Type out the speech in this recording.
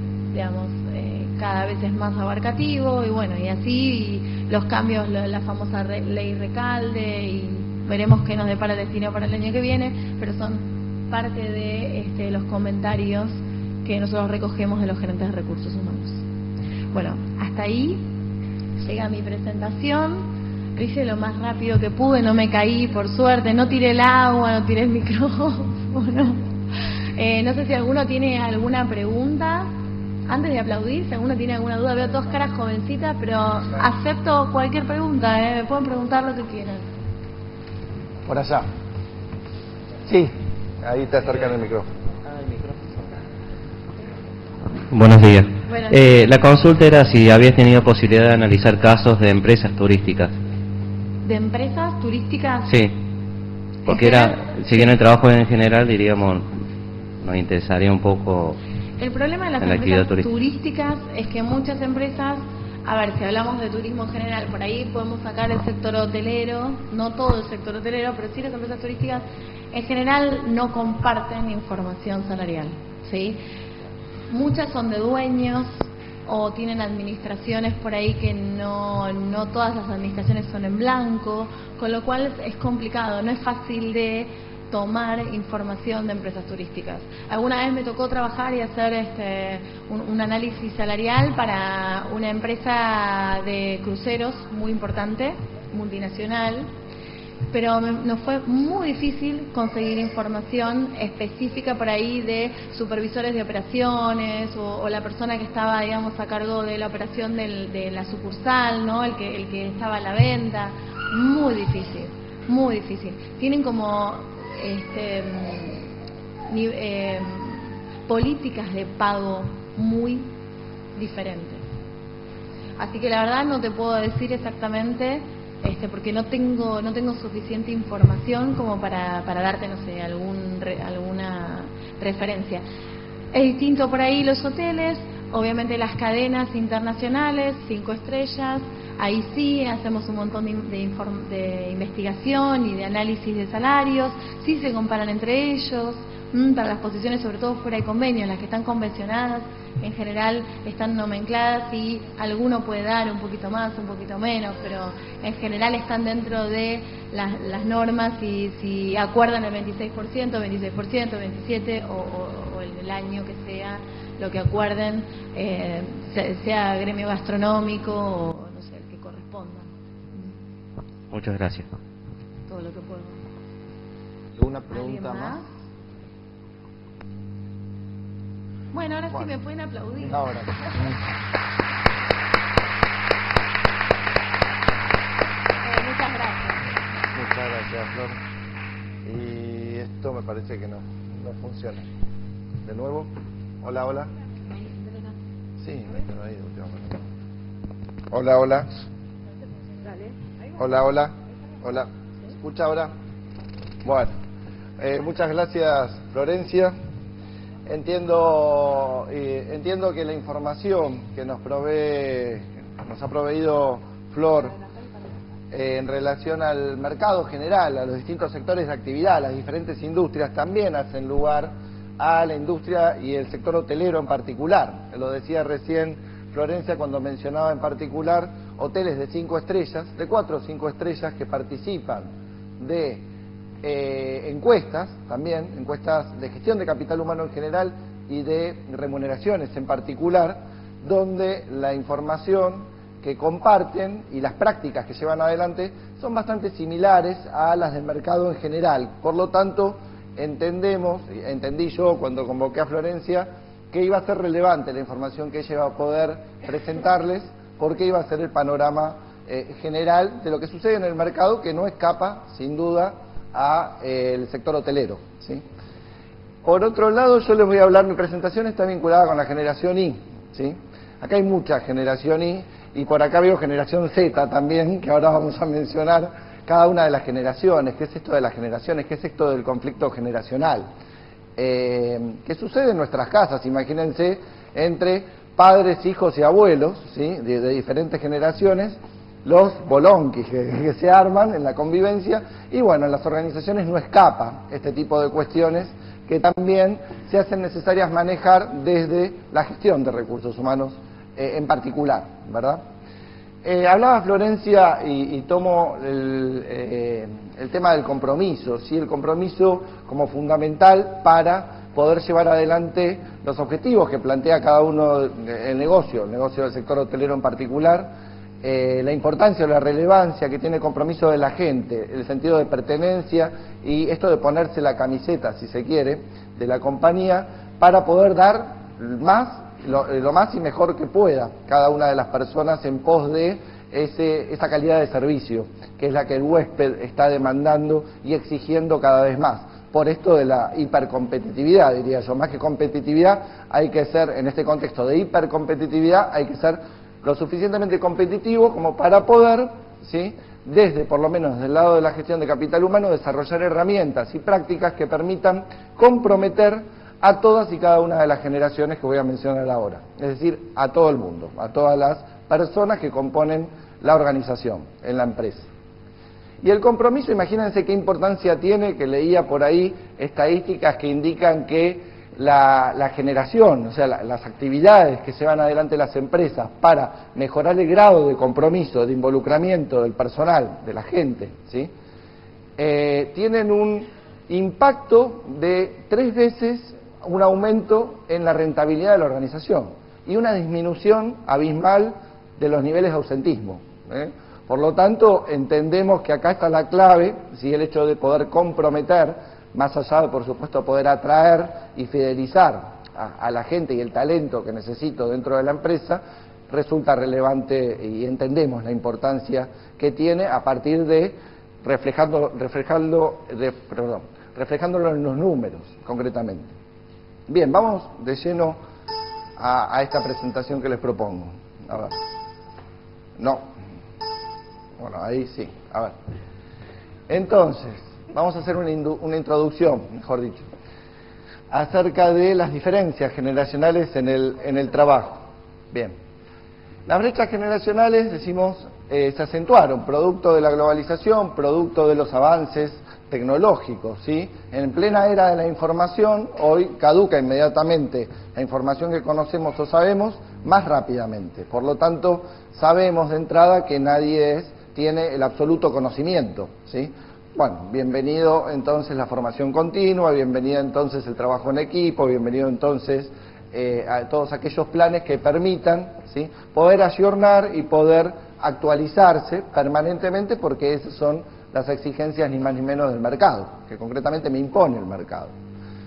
digamos, cada vez es más abarcativo y bueno, y así los cambios, la, famosa ley recalde y veremos qué nos depara el destino para el año que viene, pero son parte de este, los comentarios que nosotros recogemos de los gerentes de recursos humanos. Bueno, hasta ahí llega mi presentación. Lo hice lo más rápido que pude, no me caí, por suerte, no tiré el agua, no tiré el micrófono. Eh, no sé si alguno tiene alguna pregunta. Antes de aplaudir, si alguno tiene alguna duda, veo dos caras jovencitas, pero acepto cualquier pregunta, ¿eh? me pueden preguntar lo que quieran. Por allá. Sí, ahí te acercan el micrófono. Buenos días. Eh, la consulta era si habías tenido posibilidad de analizar casos de empresas turísticas. ¿De empresas turísticas? Sí. Porque era, si bien el trabajo en general, diríamos, nos interesaría un poco el problema de las empresas turísticas es que muchas empresas, a ver, si hablamos de turismo en general, por ahí podemos sacar el sector hotelero, no todo el sector hotelero, pero sí las empresas turísticas en general no comparten información salarial, ¿sí? Muchas son de dueños o tienen administraciones por ahí que no, no todas las administraciones son en blanco, con lo cual es complicado, no es fácil de tomar información de empresas turísticas. Alguna vez me tocó trabajar y hacer este, un, análisis salarial para una empresa de cruceros muy importante, multinacional, pero nos fue muy difícil conseguir información específica por ahí de supervisores de operaciones o, la persona que estaba, digamos, a cargo de la operación de la sucursal, ¿no? El que, el que estaba a la venta. Muy difícil, muy difícil. Tienen como este, eh, políticas de pago muy diferentes. Así que la verdad no te puedo decir exactamente, este, porque no tengo no tengo suficiente información como para, para darte, no sé, algún, alguna referencia. Es distinto por ahí los hoteles, obviamente las cadenas internacionales, cinco estrellas, Ahí sí hacemos un montón de, de, investigación y de análisis de salarios, sí se comparan entre ellos, mm, para las posiciones sobre todo fuera de convenio, las que están convencionadas en general están nomencladas y alguno puede dar un poquito más, un poquito menos, pero en general están dentro de las, normas y si acuerdan el 26%, 26%, 27% o, el, año que sea lo que acuerden, eh, sea gremio gastronómico o Muchas gracias. Todo lo que puedo. ¿Una pregunta más? Bueno, ahora sí me pueden aplaudir. Ahora. Eh, muchas gracias. Muchas gracias, Flor. Y esto me parece que no, no funciona. De nuevo. Hola, hola. Sí, me he ahí últimamente. Hola, hola. Hola, hola. Hola. ¿Escucha ahora? Bueno, eh, muchas gracias, Florencia. Entiendo, entiendo que la información que nos provee, nos ha proveído Flor eh, en relación al mercado general, a los distintos sectores de actividad, las diferentes industrias, también hacen lugar a la industria y el sector hotelero en particular. Lo decía recién Florencia cuando mencionaba en particular hoteles de cinco estrellas, de cuatro o cinco estrellas que participan de eh, encuestas, también encuestas de gestión de capital humano en general y de remuneraciones en particular, donde la información que comparten y las prácticas que llevan adelante son bastante similares a las del mercado en general. Por lo tanto, entendemos, entendí yo cuando convoqué a Florencia, que iba a ser relevante la información que ella iba a poder presentarles, porque iba a ser el panorama eh, general de lo que sucede en el mercado, que no escapa, sin duda, al eh, sector hotelero. ¿sí? Por otro lado, yo les voy a hablar, mi presentación está vinculada con la generación I. ¿sí? Acá hay mucha generación I y por acá veo generación Z también, que ahora vamos a mencionar cada una de las generaciones, qué es esto de las generaciones, qué es esto del conflicto generacional. Eh, ¿Qué sucede en nuestras casas? Imagínense entre padres, hijos y abuelos, ¿sí? de, diferentes generaciones, los bolonquis que, se arman en la convivencia y bueno, en las organizaciones no escapa este tipo de cuestiones que también se hacen necesarias manejar desde la gestión de recursos humanos eh, en particular, ¿verdad? Eh, hablaba Florencia y, tomo eh, el, tema del compromiso, ¿sí? el compromiso como fundamental para poder llevar adelante los objetivos que plantea cada uno del negocio, el negocio del sector hotelero en particular, la importancia o la relevancia que tiene el compromiso de la gente, el sentido de pertenencia y esto de ponerse la camiseta, si se quiere, de la compañía para poder dar más eh, lo, más y mejor que pueda cada una de las personas en pos de ese, esa calidad de servicio, que es la que el huésped está demandando y exigiendo cada vez más. Por esto de la hipercompetitividad, diría yo, más que competitividad, hay que ser, en este contexto de hipercompetitividad, hay que ser lo suficientemente competitivo como para poder, ¿sí? desde, por lo menos desde el lado de la gestión de capital humano, desarrollar herramientas y prácticas que permitan comprometer a todas y cada una de las generaciones que voy a mencionar ahora, es decir, a todo el mundo, a todas las personas que componen la organización en la empresa. Y el compromiso, imagínense qué importancia tiene, que leía por ahí estadísticas que indican que la, generación, o sea, las actividades que se van adelante las empresas para mejorar el grado de compromiso, de involucramiento del personal, de la gente, ¿sí? Eh, tienen un impacto de tres veces un aumento en la rentabilidad de la organización y una disminución abismal de los niveles de ausentismo. ¿eh? Por lo tanto, entendemos que acá está la clave, si el hecho de poder comprometer, más allá de, por supuesto, poder atraer y fidelizar a, la gente y el talento que necesito dentro de la empresa, resulta relevante y entendemos la importancia que tiene a partir de reflejando, reflejando, perdón, reflejándolo en los números, concretamente. Bien, vamos de lleno a, esta presentación que les propongo. No. Bueno, ahí sí. A ver. Entonces, vamos a hacer una, una introducción, mejor dicho, acerca de las diferencias generacionales en el, en el trabajo. Bien. Las brechas generacionales, decimos, eh, se acentuaron, producto de la globalización, producto de los avances tecnológicos, ¿sí? En plena era de la información, hoy caduca inmediatamente la información que conocemos o sabemos más rápidamente. Por lo tanto, sabemos de entrada que nadie es, tiene el absoluto conocimiento, ¿sí? Bueno, bienvenido entonces la formación continua, bienvenido entonces el trabajo en equipo, bienvenido entonces eh, a todos aquellos planes que permitan ¿sí? poder ayornar y poder actualizarse permanentemente porque esos son las exigencias ni más ni menos del mercado, que concretamente me impone el mercado.